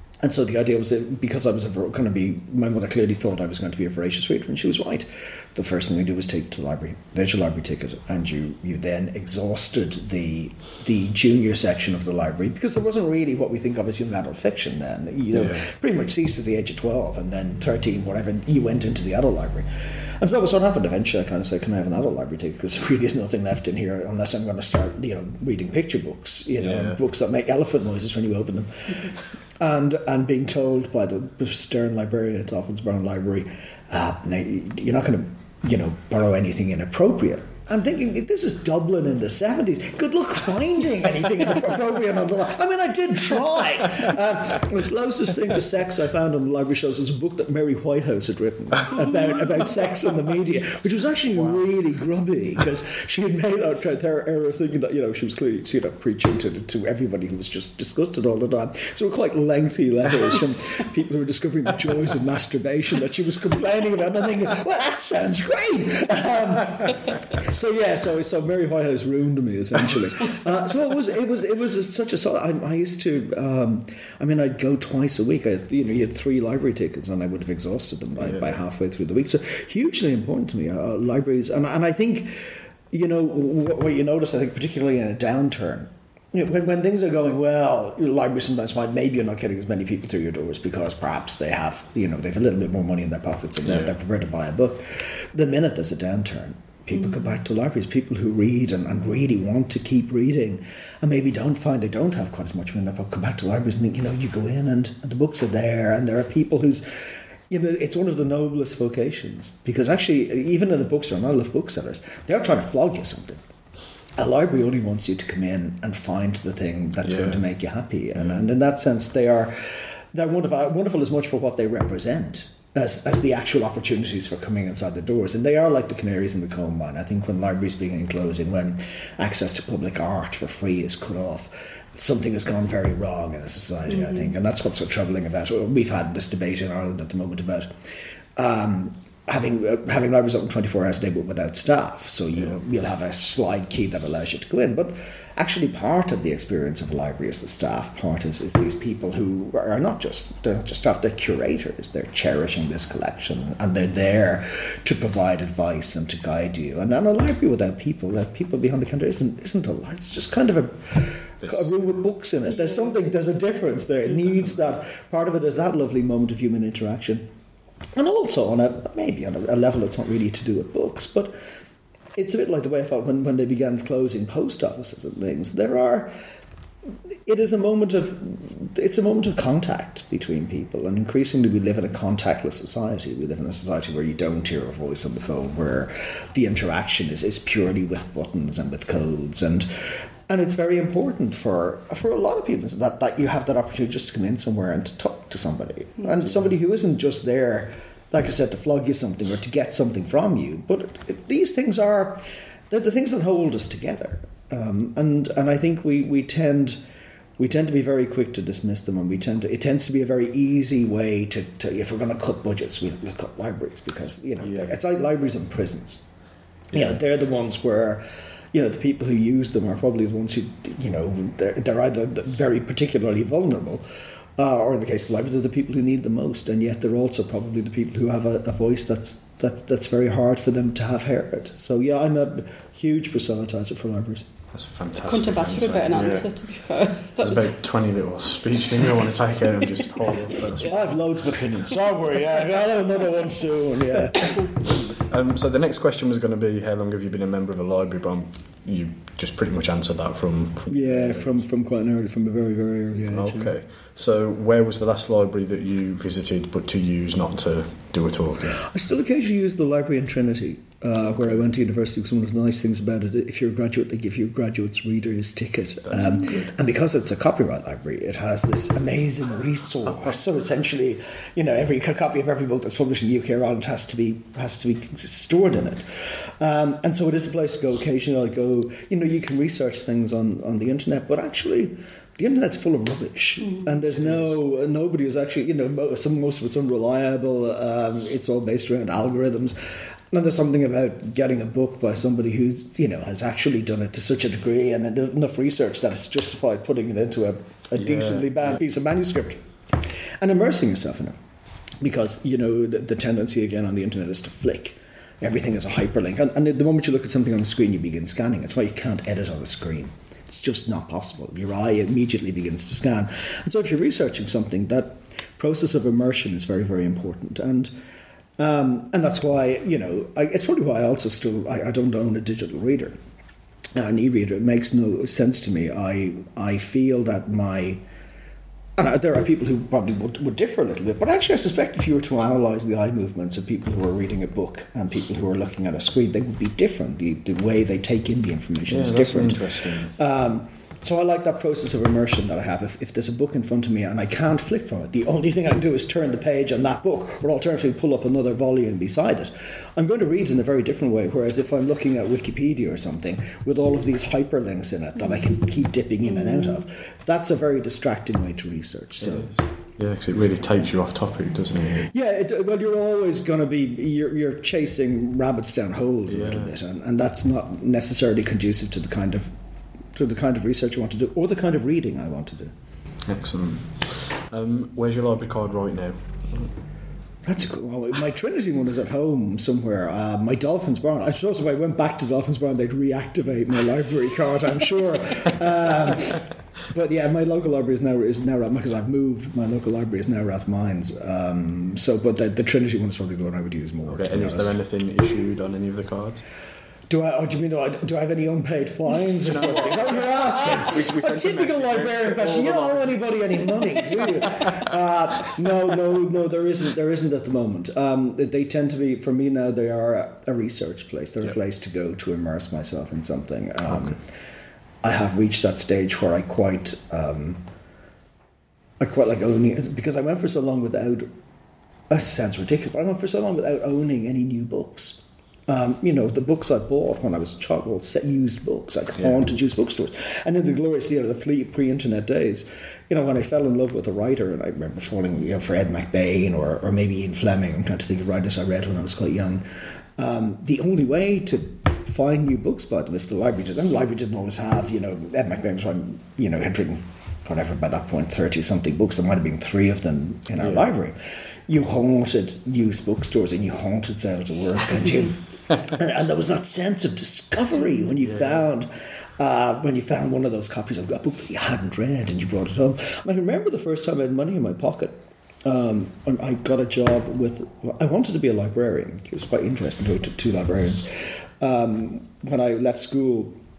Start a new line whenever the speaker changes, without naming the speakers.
And so the idea was that because I was going to be, my mother clearly thought I was going to be a voracious reader, and she was right. The first thing we do was take to the library. There's your library ticket, and you you then exhausted the the junior section of the library because there wasn't really what we think of as young adult fiction then. You know,
Yeah.
pretty much ceased at the age of twelve, and then thirteen, whatever. You went into the adult library. And so that was what happened. Eventually, I kind of said, "Can I have an adult library ticket?" Because there really is nothing left in here unless I'm going to start, you know, reading picture books. You know,
Yeah.
books that make elephant noises when you open them. and and being told by the stern librarian at Dolphins Barn Library, uh, "Now, you're not going to, you know, borrow anything inappropriate." I'm thinking this is Dublin in the 70s. Good luck finding anything inappropriate on the li- I mean, I did try. Um, the closest thing to sex I found on the library shelves was a book that Mary Whitehouse had written about, about sex in the media, which was actually really grubby because she had made her error of thinking that, you know, she was clearly you know, preaching to, to everybody who was just disgusted all the time. So were quite lengthy letters from people who were discovering the joys of masturbation that she was complaining about. And I'm thinking, well, that sounds great. Um, so yeah, so so Mary Whitehouse ruined me essentially. Uh, so it was it was it was a, such a. I, I used to. Um, I mean, I'd go twice a week. I, you know, you had three library tickets, and I would have exhausted them by, by halfway through the week. So hugely important to me. Uh, libraries, and and I think, you know, what, what you notice, I think, particularly in a downturn. You know, when, when things are going well, your library sometimes find maybe you're not getting as many people through your doors because perhaps they have, you know, they have a little bit more money in their pockets and they're,
Yeah.
they're prepared to buy a book. The minute there's a downturn, people come mm. back to libraries. People who read and, and really want to keep reading, and maybe don't find they don't have quite as much money their come back to libraries and think, you know, you go in and, and the books are there, and there are people who's. You know, it's one of the noblest vocations because actually, even in a bookstore, and I love booksellers, they're trying to flog you something a library only wants you to come in and find the thing that's
Yeah.
going to make you happy, and, and in that sense, they are they're wonderful, wonderful as much for what they represent as, as the actual opportunities for coming inside the doors. And they are like the canaries in the coal mine. I think when libraries begin closing, when access to public art for free is cut off, something has gone very wrong in a society. I think, and that's what's so troubling about. it. We've had this debate in Ireland at the moment about. Um, having uh, having libraries open 24 hours a day but without staff. So you, you'll have a slide key that allows you to go in. But actually, part of the experience of a library is the staff. Part is, is these people who are not just they're not just staff; they're curators. They're cherishing this collection and they're there to provide advice and to guide you. And, and a library without people, that people behind the counter, isn't isn't a library. It's just kind of a a room with books in it. There's something. There's a difference there. It needs that. Part of it is that lovely moment of human interaction and also on a maybe on a, a level that's not really to do with books, but it's a bit like the way I felt when, when they began closing post offices and things. There are it is a moment of it's a moment of contact between people, and increasingly we live in a contactless society. We live in a society where you don't hear a voice on the phone, where the interaction is, is purely with buttons and with codes, and and it's very important for for a lot of people that, that you have that opportunity just to come in somewhere and to talk to somebody, and somebody who isn't just there, like I said, to flog you something or to get something from you. But it, these things are they're the things that hold us together, um, and and I think we we tend we tend to be very quick to dismiss them, and we tend to it tends to be a very easy way to, to if we're going to cut budgets, we'll, we'll cut libraries because you know
Yeah.
it's like libraries and prisons. You know, they're the ones where you know the people who use them are probably the ones who you know they're, they're either very particularly vulnerable. Uh, or in the case of libraries, they're the people who need the most, and yet they're also probably the people who have a, a voice that's that, that's very hard for them to have heard. So yeah, I'm a huge proselytizer for libraries.
That's fantastic.
Couldn't have asked for a better
Yeah.
answer, to be fair.
There's about 20 little speech things I want to take out and just hold up first.
I have loads of opinions. Don't worry, yeah, I'll have another one soon. Yeah.
Um, so the next question was going to be how long have you been a member of a library? But you just pretty much answered that from. from
Yeah, from, from quite an early, from a very, very early age. yeah.
Okay. So where was the last library that you visited, but to use, not to do a talk?
I still occasionally use the library in Trinity, uh, where I went to university. Because one of the nice things about it, if you're a graduate, they give you a graduate's reader's ticket. Um, and because it's a copyright library, it has this amazing resource. So essentially, you know, every copy of every book that's published in the UK or Ireland has to be has to be stored in it. Um, and so it is a place to go. Occasionally, I go. You know, you can research things on on the internet, but actually. The internet's full of rubbish, and there's no nobody is actually you know some most of it's unreliable. Um, it's all based around algorithms, and there's something about getting a book by somebody who's you know has actually done it to such a degree and enough research that it's justified putting it into a, a
Yeah,
decently bound
yeah.
piece of manuscript and immersing yourself in it because you know the, the tendency again on the internet is to flick. Everything is a hyperlink, and, and the moment you look at something on the screen, you begin scanning. It's why you can't edit on a screen. It's just not possible. Your eye immediately begins to scan, and so if you're researching something, that process of immersion is very, very important. And Um, and that's why, you know, I, it's probably why I also still, I, I don't own a digital reader, an e-reader. It makes no sense to me. I, I feel that my, and there are people who probably would, would differ a little bit, but actually, I suspect if you were to analyse the eye movements of people who are reading a book and people who are looking at a screen, they would be different. The, the way they take in the information
Yeah,
is
that's
different.
interesting.
Um, so I like that process of immersion that I have. If, if there's a book in front of me and I can't flick from it, the only thing I can do is turn the page on that book, or alternatively pull up another volume beside it. I'm going to read in a very different way. Whereas if I'm looking at Wikipedia or something with all of these hyperlinks in it that I can keep dipping in and out of, that's a very distracting way to research. So.
Yeah, because it really takes you off topic, doesn't it?
Yeah, it, well, you're always going to be you're, you're chasing rabbits down holes a little bit, and, and that's not necessarily conducive to the kind of to the kind of research you want to do or the kind of reading I want to do.
Excellent. Um, where's your library card right now?
That's cool. Well, my Trinity one is at home somewhere. Uh, my Dolphins Barn. I suppose if I went back to Dolphins Barn, they'd reactivate my library card. I'm sure. Um, but yeah, my local library is now is now because I've moved. My local library is now Rathmines. Um, so, but the, the Trinity one is probably the one I would use more.
Okay, and is there anything issued on any of the cards?
Do I? Oh, do you mean do I, do I have any unpaid fines or something? Is that what you're asking?
We- we
a typical librarian question. You don't owe anybody any money, do you? Uh, no, no, no. There isn't. There isn't at the moment. Um, they tend to be for me now. They are a, a research place. They're
Yep.
a place to go to immerse myself in something. Um, I have reached that stage where I quite. Um, I quite like owning it because I went for so long without. That sounds ridiculous, but I went for so long without owning any new books. Um, you know, the books I bought when I was a child were all set used books, like
Yeah.
haunted used bookstores. And in the glorious, know, the pre- pre-internet days, you know, when I fell in love with a writer, and I remember falling, you know, for Ed McBain or, or maybe Ian Fleming, I'm trying to think of writers I read when I was quite young. Um, the only way to find new books by them, if the library did, and the library didn't always have, you know, Ed McBain was one, you know, had written whatever by that point 30 something books there might have been three of them in our
Yeah.
library you haunted used bookstores and you haunted sales of work and you and, there was that sense of discovery when you found uh, when you found one of those copies of a book that you hadn't read and you brought it home. I remember the first time I had money in my pocket um, I I got a job with I wanted to be a librarian. It was quite interesting to to two librarians. Um, when I left school